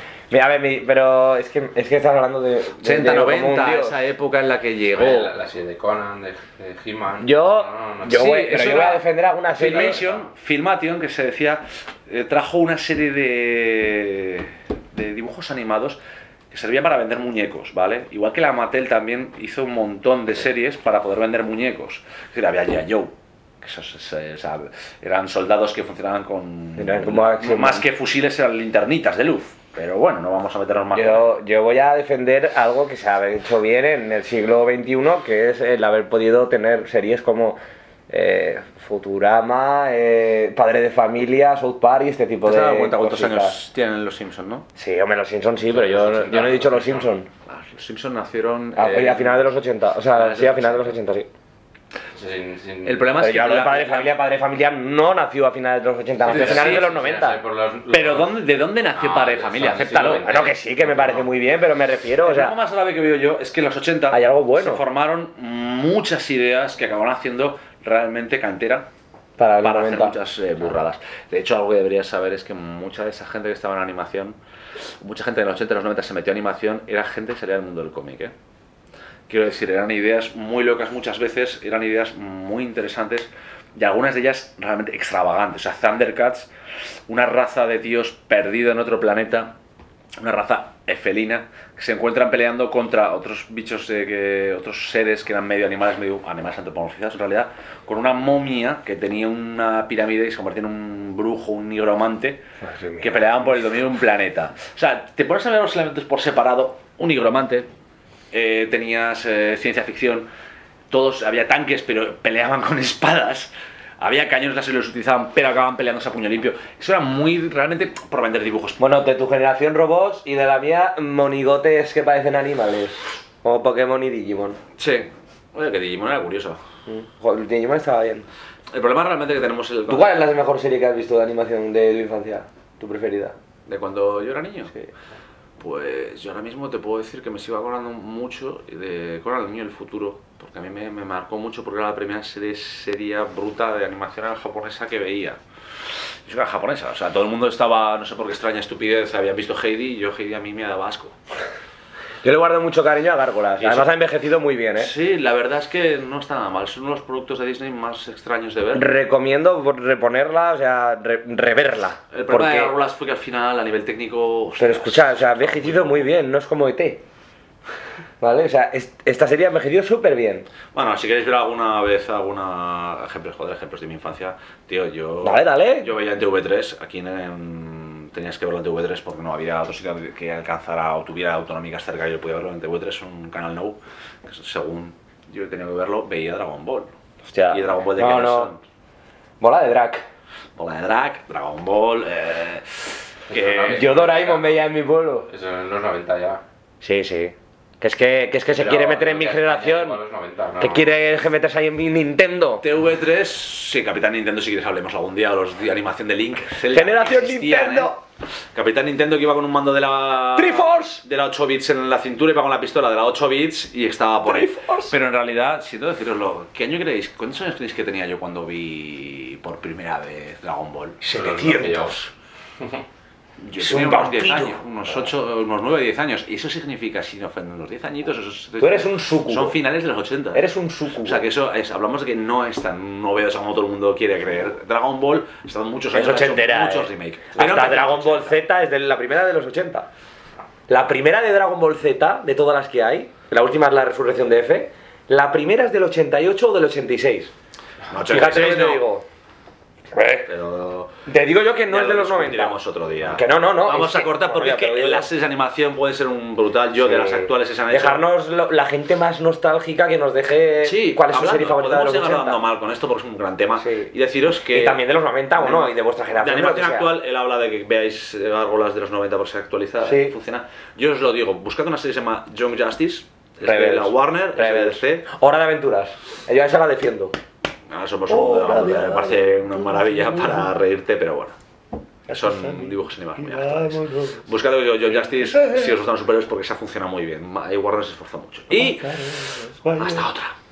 Mira, a ver, mi- pero es que, es que estás hablando de... de- 80, de como un 90, dios. esa época en la que llegó. La, la serie de Conan, de, de He-Man. Yo- No, no, no. yo Sí, voy- pero eso yo voy a defender alguna serie. Filmation, Filmation, que se decía, eh, trajo una serie de, de dibujos animados que servían para vender muñecos, ¿vale? Igual que la Mattel también hizo un montón de series para poder vender muñecos. Es decir, había G.I. Joe, o sea, eran soldados que funcionaban con... Como más que fusiles, eran linternitas de luz. Pero bueno, no vamos a meternos más. Yo, yo voy a defender algo que se ha hecho bien en el siglo XXI, que es el haber podido tener series como eh, Futurama, eh, Padre de Familia, South Park y este tipo ¿Te de has dado cuenta cuántos cositas. años tienen los Simpsons, no? Sí, hombre, los Simpsons sí, pero yo, yo no he dicho los Simpsons. Ah, Los Simpsons nacieron... A, eh, a finales de los 80, o sea, Ah, sí, a finales de los 80, sí. Sin- sin- El problema es Pero que... yo hablo de Padre de la- Familia, Padre de Familia no nació a finales de los 80, nació a Sí, finales de los sí, 90. sí, por los- los- Pero ¿dónde, ¿de dónde nació Ah, Padre de Familia? Acéptalo. sí, Bueno, que sí, que me parece muy bien, pero me refiero, o sea, problema más grave que veo yo es que en los 80 Hay algo bueno. se formaron muchas ideas que acabaron haciendo realmente cantera para para hacer 90. muchas eh, burradas. De hecho, algo que deberías saber es que mucha de esa gente que estaba en animación, mucha gente en los 80 y los 90 se metió a animación, era gente que salía del mundo del cómic. ¿eh? Quiero decir, eran ideas muy locas muchas veces, eran ideas muy interesantes y algunas de ellas realmente extravagantes. O sea, Thundercats, una raza de tíos perdida en otro planeta, una raza felina que se encuentran peleando contra otros bichos, eh, que, otros seres que eran medio animales, medio animales antropomorfizados en realidad, con una momia que tenía una pirámide y se convertía en un brujo, un nigromante, que peleaban por el dominio de un planeta. O sea, te pones a ver los elementos por separado, un nigromante, eh, tenías eh, ciencia ficción, todos, había tanques, pero peleaban con espadas. Había cañones láser los utilizaban, pero acababan peleándose a puño limpio. Eso era muy realmente por vender dibujos. Bueno, de tu generación robots y de la mía monigotes que parecen animales. Como Pokémon y Digimon. Sí. Oye, que Digimon era curioso. Mm. Joder, Digimon estaba bien. El problema realmente que tenemos el... ¿Tú cuál es la mejor serie que has visto de animación de tu infancia? ¿Tu preferida? ¿De cuando yo era niño? Sí. Pues yo ahora mismo te puedo decir que me sigo acordando mucho de Conan el niño del futuro, porque a mí me, marcó mucho porque era la primera serie seria bruta de animación japonesa que veía. Y eso era japonesa, o sea, todo el mundo estaba, no sé por qué extraña estupidez, habían visto Heidi y yo Heidi a mí me daba asco. Yo le guardo mucho cariño a Gárgolas. Además eso- ha envejecido muy bien, ¿eh? Sí, la verdad es que no está nada mal, son uno de los productos de Disney más extraños de ver. Recomiendo reponerla, o sea, re- reverla. El problema de Gárgolas fue que al final, a nivel técnico... Pero escucha, o sea, ha envejecido muy bien, no es como ET. ¿Vale? O sea, es- esta serie ha envejecido súper bien. Bueno, si queréis ver alguna vez alguna ejemplos, joder, ejemplos de mi infancia, tío, yo Dale, dale. yo veía en TV3, aquí en, en- tenías que verlo en TV3 porque no había otro sitio que alcanzara o tuviera autonómicas cerca, yo podía verlo en TV3, un canal no, que según yo tenía que verlo, veía Dragon Ball. Hostia. Y Dragon Ball de no, qué no. son? Bola de drag. Bola de Drag, Dragon Ball, eh, que... Yo Doraemon veía en mi pueblo. Eso en los 90 ya. Sí, sí. Que es que, que, es que se Pero quiere meter en mi generación. Los 90, ¿no? Que quiere que metes ahí en mi Nintendo. TV3, sí, Capitán Nintendo, si quieres hablemos algún día, los de animación de Link. Generación Nintendo. ¿eh? Capitán Nintendo que iba con un mando de la... Triforce. De la 8 bits en la cintura, iba con la pistola de la 8 bits y estaba por ahí. Triforce. Pero en realidad, siento deciroslo, ¿qué año creéis? ¿Cuántos años creéis que tenía yo cuando vi por primera vez Dragon Ball? Pero lo que yo- Es un unos 10 vampiro. años, unos 8, unos 9, 10 años. Y eso significa, sin ofender, unos 10 añitos, esos, Tú eres un sucubo. Son finales de los 80. Eres un sucubo. O sea, que eso es, hablamos de que no es tan novedoso como todo el mundo quiere creer. Dragon Ball ha estado muchos Es años, hecho ochentera. muchos eh. remakes. Hasta en Dragon los Ball 80. Z es de la primera de los 80. La primera de Dragon Ball Z, de todas las que hay, la última es la resurrección de F, la primera es del 88 o del 86. No, Fíjate lo que 86 te no, digo. Pero Te digo yo que no es de lo los 90. discutiremos otro día. Que no, no, no, Vamos a cortar porque es que pero yo- las series de animación pueden ser un brutal. Yo de Sí. las actuales se han hecho. Dejarnos lo- la gente más nostálgica que nos deje Sí, cuál es su hablando, serie favorita de los llegar 80. dando mal con esto porque es un gran tema. Sí. Y deciros que. Y también de los 90 o no, y de vuestra De generación. que animación actual, él habla de que veáis gárgolas de los 90 por ser actualizada, Sí. funciona. Yo os lo digo, buscad una serie que se llama Young Justice, es de Rebels. la Warner, es de Rebels. DC. Hora de aventuras. Yo a esa la defiendo. Ahora somos Oh, un, maravilla. me parece una maravilla para reírte, pero bueno. Son dibujos animados muy actuales. Buscad Young Justice si os gustan los superhéroes porque esa funciona muy bien. Y Warner se esfuerza mucho. Y hasta otra.